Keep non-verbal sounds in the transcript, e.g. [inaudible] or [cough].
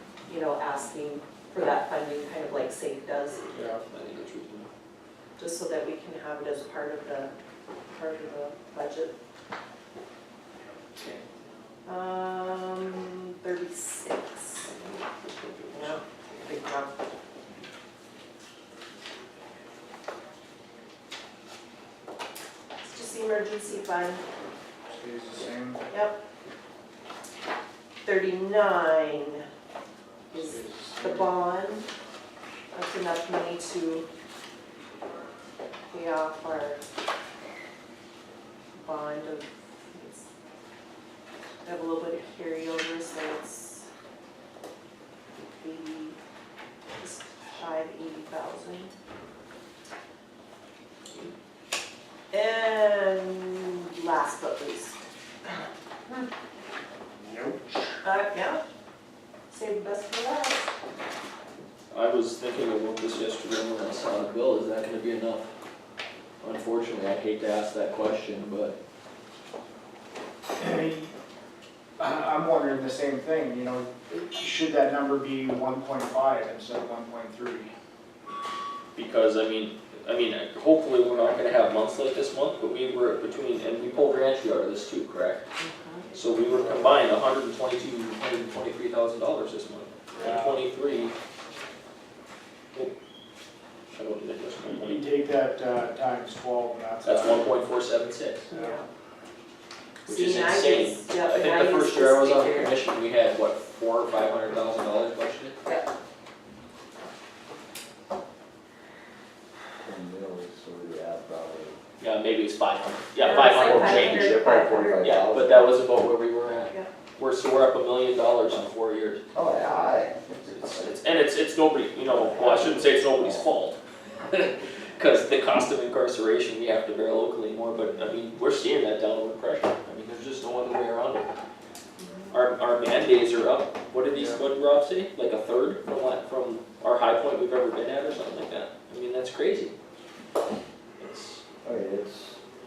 you know, asking for that funding, kind of like SAFE does. Yeah. I think that's reasonable. just so that we can have it as part of the, part of the budget. Um, thirty-six, yeah, big jump. It's just the emergency fund, Stays the same. yep. Thirty-nine is Stays the the same. bond, that's enough money to pay off our bond of, it's- we have a little bit of carryover, so it's eighty, just shy of eighty thousand. And last but least, Nope. [clears throat] uh, yeah, save the best for last. I was thinking about this yesterday when I saw the bill, is that gonna be enough? Unfortunately, I hate to ask that question, but I- I'm wondering the same thing, you know, should that number be one point five instead of one point three? because I mean, I mean, hopefully we're not gonna have months like this month, but we were between, and we pulled Rancho out of this too, correct? Mm-hmm. So we were combined hundred and twenty-two, hundred and twenty-three thousand dollars this month, and Yeah. twenty-three. oh, I don't think that's one You point, take that uh, times twelve, and that's. that's one point four seven six, Yeah. which See, is and I insane. use- yeah, I and I think the use first year I was this on figure. commission, we had, what, four or five hundred thousand dollars budgeted? Ten mills, so we have probably. Yeah, maybe it's five hundred, Yeah, yeah, it was five like hundred five change, hundred. Yeah, probably 45,000. yeah, but that was about where we were Yeah. at. We're, so we're up a million dollars in four years, Oh, yeah, I. it's, it's, and it's, it's nobody, you know, well, I shouldn't say it's nobody's fault. [laughs] Cause the cost of incarceration, we have to bear locally more, but I mean, we're seeing that downward pressure, I mean, there's just no other way around it. Our, our mandates are up, what did these, what did Rob say, like a third from what, from our high point we've ever been at or something like that, I mean, that's crazy. It's, I mean, it's.